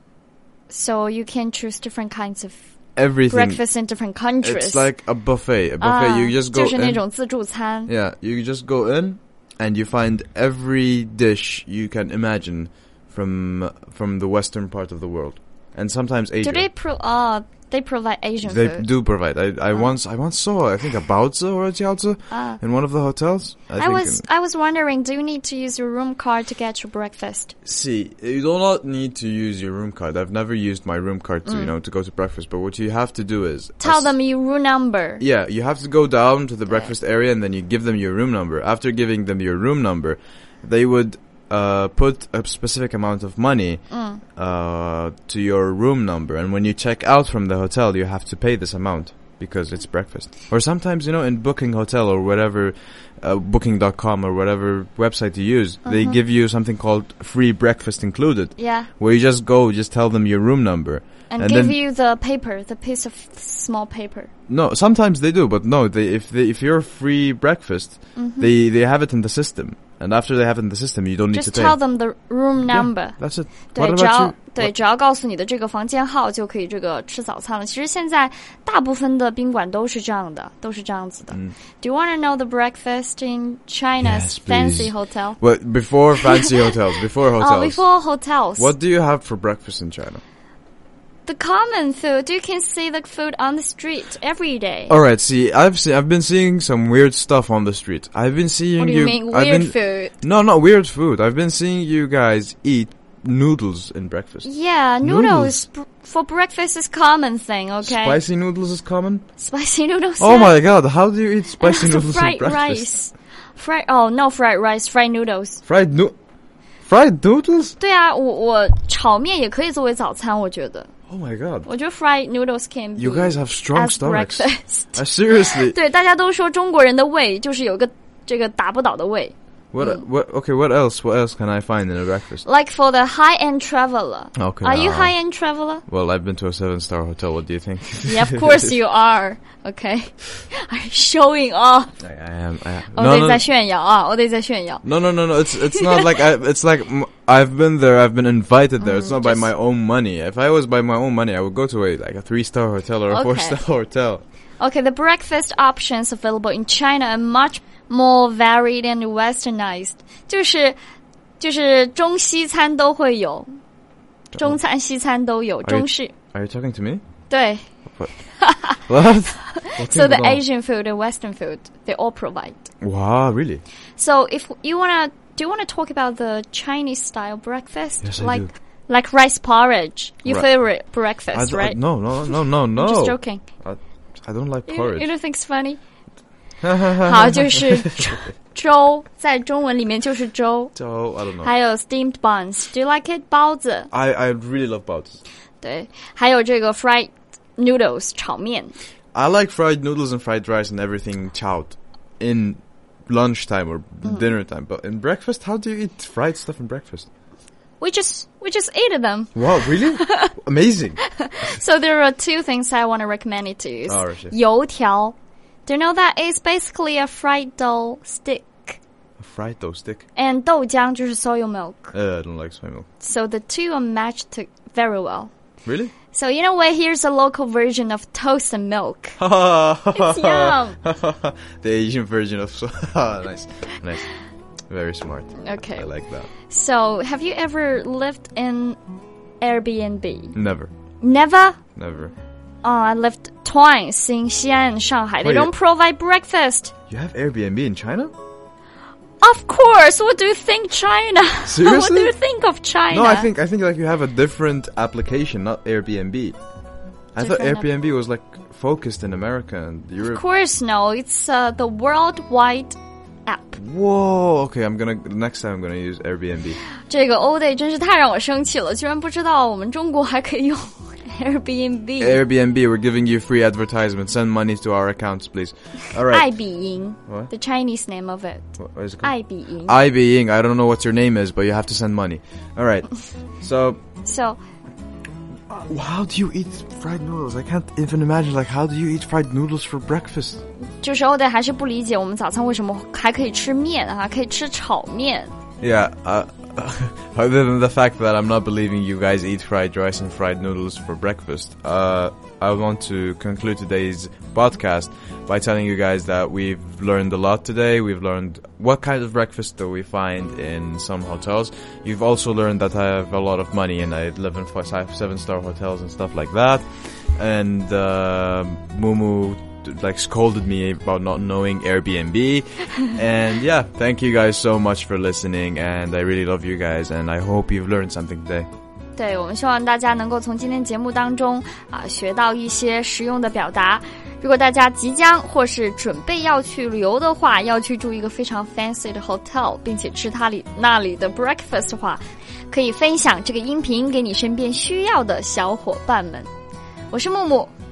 So you can choose different kinds of Everything. breakfast Ah, in different countries. It's like a buffet. A buffet. 啊 you just go 就是那 in- 种自助餐。 Yeah, you just go in and you find every dish you can imagine from from the western part of the world, and sometimes Asia. Do they pro? 啊 they provide Asian They food. do provide. I, I once I once saw I think a baozi or a jiaozi Ah. in one of the hotels. I think was in- I was wondering, do you need to use your room card to get your breakfast? see you do not need to use your room card. I've never used my room card to you know to go to breakfast. But what you have to do is Mm. Tell as- them your room number. Yeah, you have to go down to the breakfast area and then you give them your room number. After giving them your room number, they would uh, put a specific amount of money Mm, uh, to your room number. And when you check out from the hotel, you have to pay this amount because it's breakfast. Or sometimes, you know, in booking hotel or whatever, uh, booking.com or whatever website you use, they give you something called free breakfast included. Yeah. Where you just go, just tell them your room number, And, And give then- you the paper, the piece of small paper. No, sometimes they do, but no. They, if they, if you're free breakfast, Mm-hmm. they they have it in the system, and after they have it in the system, you don't need Just to pay. tell them the room Yeah, number. that's it. 对， What 只 about 要 you? 对，只要告诉你的这个房间号就可以这个吃早餐了。其实现在大部分的宾馆都是这样的，都是这样子的。Do Mm. you want to know the breakfast in China's Yes, fancy please. hotel? Well, before fancy hotels, before hotels. Oh, before hotels. What do you have for breakfast in China? the common food. You can see the food on the street every day. All right. See, I've seen. I've been seeing some weird stuff on the street. I've been seeing. What do you, mean I've weird been- food? No, not weird food. I've been seeing you guys eat noodles in breakfast. Yeah, Noodles. noodles br- for breakfast is common thing. Okay, Spicy noodles is common. Spicy noodles. Oh yeah. my god! How do you eat And spicy also noodles in fried breakfast? rice. Fried oh no fried rice fried noodles。 Fried no, fried noodles. 对啊，我我炒面也可以作为早餐，我觉得， Oh my god! 我觉得 fried noodles can be You guys have strong as stomachs. breakfast。 Uh, seriously. 对，大家都说中国人的胃就是有个这个打不倒的胃。 What? What? Okay. What else? What else can I find in a breakfast? Like for the high end traveler. Okay, Are you uh, high end traveler? Well, I've been to a seven-star hotel. What do you think? Yeah, of course you are. Okay. Are you showing off? I, I am. I am. 我 no, 得 no, 在炫耀啊！我得在炫耀。 no, no, no, no. It's it's not like I. It's like m- I've been there. I've been invited there. it's not by Mm, just- my own money. If I was by my own money, I would go to a like a three-star hotel or a Okay. four-star hotel. Okay, the breakfast options available in China are much more varied and westernized. 就是就是中西餐都会有，中餐西餐都有， you- 中式 Are you talking to me? 对。 What? So the Walking along. Asian food and Western food they all provide. Wow, really? So if you wanna do you wanna talk about the Chinese style breakfast? Yes, I like do. like rice porridge. Your Ri- favorite I breakfast, don't- right? No, no, no, no, no. Just joking. I, I don't like You, porridge. you don't think it's funny? 好，就是粥粥，在中文里面就是粥， so I don't know. 还有 steamed buns。Do you like it？包子， I, I really love bouts. 对，还有这个 fried noodles 炒面。 I like fried noodles and fried rice and everything chowed in lunchtime or dinner time. But in breakfast, how do you eat fried stuff in breakfast? We just we just eat them. Wow, really? Amazing. So there are two things I want to recommend it to you. Oh, right, yeah. 油条，Do you know that is basically a fried dough stick A fried dough stick. and 豆浆就是 soy milk. Uh, I don't like soy milk. So the two are matched to- very well. Really? So in a way, here's a local version of toast and milk. it's yum. the Asian version of so- Ah, nice, nice, very smart. Okay. I like that. So have you ever lived in Airbnb? Never, Never. never. Oh, I lived twice in Xi'an and Shanghai. They Wait. don't provide breakfast. You have Airbnb in China? Of course. What do you think, China? what do Seriously? you think of China? No, I think I think like you have a different application, not Airbnb. I thought Different app- Airbnb was like focused in America and Of Europe. course, no. It's uh, the worldwide app. Whoa. Okay, I'm gonna next time I'm gonna use Airbnb. 这个 O Day 真是太让我生气了，居然不知道我们中国还可以用 Airbnb。 Airbnb, we're giving you free advertisement. Send money to our accounts, please. All 爱 right. 彼迎 What? ，the Chinese name of it， What- Ah. what is it called? 爱彼迎。 I being I don't know what your name is, but you have to send money. All right. So So how do you eat fried noodles? I can't even imagine. Like how do you eat fried noodles for breakfast? 就是 O Day 还是不理解我们早餐为什么还可以吃面啊，还可以吃炒面。 Yeah, uh, other than the fact that I'm not believing you guys eat fried rice and fried noodles for breakfast, uh, I want to conclude today's podcast by telling you guys that we've learned a lot today. We've learned what kind of breakfast do we find in some hotels. You've also learned that I have a lot of money and I live in five, five, seven star hotels and stuff like that. And uh, Mumu like scolded me about not knowing Airbnb. and yeah, thank you guys so much for listening and I really love you guys and I hope you've learned something today. 对，我们希望大家能够从今天节目当中啊、学到一些实用的表达。如果大家即将或是准备要去旅游的话，要去住一个非常 fancy 的 hotel，并且吃它里那里的 breakfast 的话，可以分享这个音频给你身边需要的小伙伴们。我是木木，